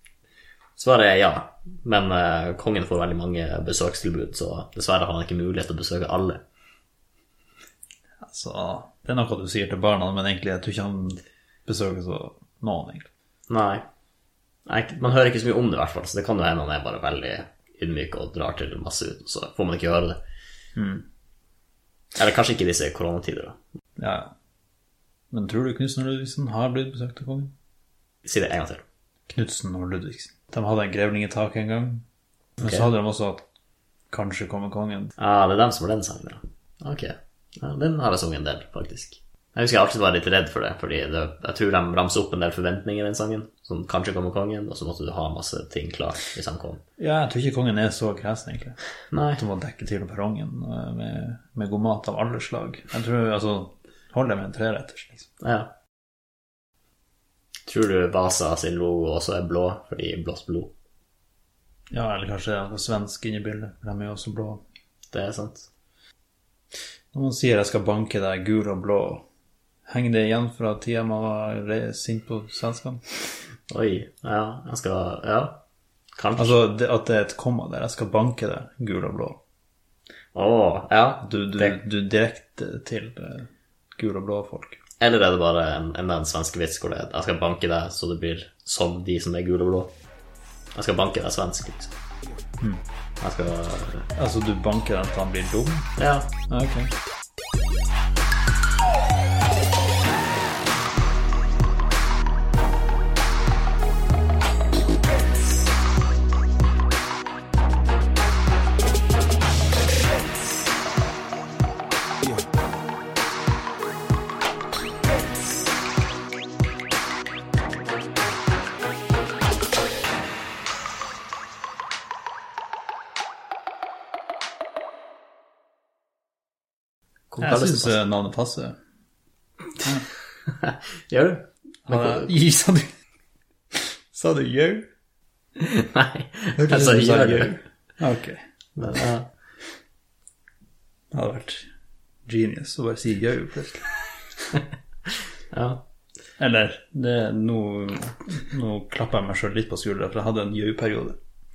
Svaret er ja, men eh, kongen får veldig mange besøkstilbud, så dessverre har han ikke mulighet til å besøke alle. altså, Det er noe du sier til barna, men egentlig jeg tror ikke han besøker så noen, egentlig. Nei. Nei. Man hører ikke så mye om det, i hvert fall, så det kan jo hende han er bare veldig ydmyk og drar til masse ut, så får man ikke høre det. Eller kanskje ikke i disse koronatider, da. Ja, ja. Men tror du Knutsen og Ludvigsen har blitt besøkt av kongen? Si det en gang til. Knutsen og Ludvigsen. De hadde en grevling i taket en gang. Men Ok. så hadde de også at kanskje kommer kongen. Ah, det er dem som har den sangen, ja. Ok. Ja, den har jeg sunget en del, faktisk. Jeg husker jeg alltid var litt redd for det, fordi det, jeg tror de ramset opp en del forventninger i den sangen, som kanskje kommer kongen, og så måtte du ha masse ting klart hvis han kom. Ja, jeg tror ikke kongen er så kresen, egentlig. Nei. At de må dekke til perrongen eh, med, med god mat av alle slag. Jeg tror, altså, holder det med en treretters, liksom. Ja. Tror du Vasa sin logo også er blå, fordi blått blod? Ja, eller kanskje det er noe svensk inni bildet, for de er jo også blå. Det er sant. Når man sier 'jeg skal banke deg gul og blå', henger det igjen fra tida man var re- sint på svenskene? Oi, ja, jeg skal, ja. Kanskje. Altså det, at det er et komma der. 'Jeg skal banke deg gul og blå'. Åh, ja. Du, du, Det- du direkte til eh, gul og blå folk. Eller er det bare en, en, en svensk vits hvor det er, jeg skal banke deg så det blir som de som er gule og blå? Jeg skal banke deg svensk, liksom. Jeg skal Altså du banker den til han blir dum? Ja. Ja, ok. Hvor Jeg kalles det syns navnet passer. på- Gjør du? Men Han hvor- er- Gi, Sa du Sa du jau? Altså, Nei, jeg sa gjør du? Ok. Men, ja. Det hadde vært genius å bare si jau plutselig. ja. Eller det, nå, nå klapper jeg meg sjøl litt på skuldra, for jeg hadde en jau-periode.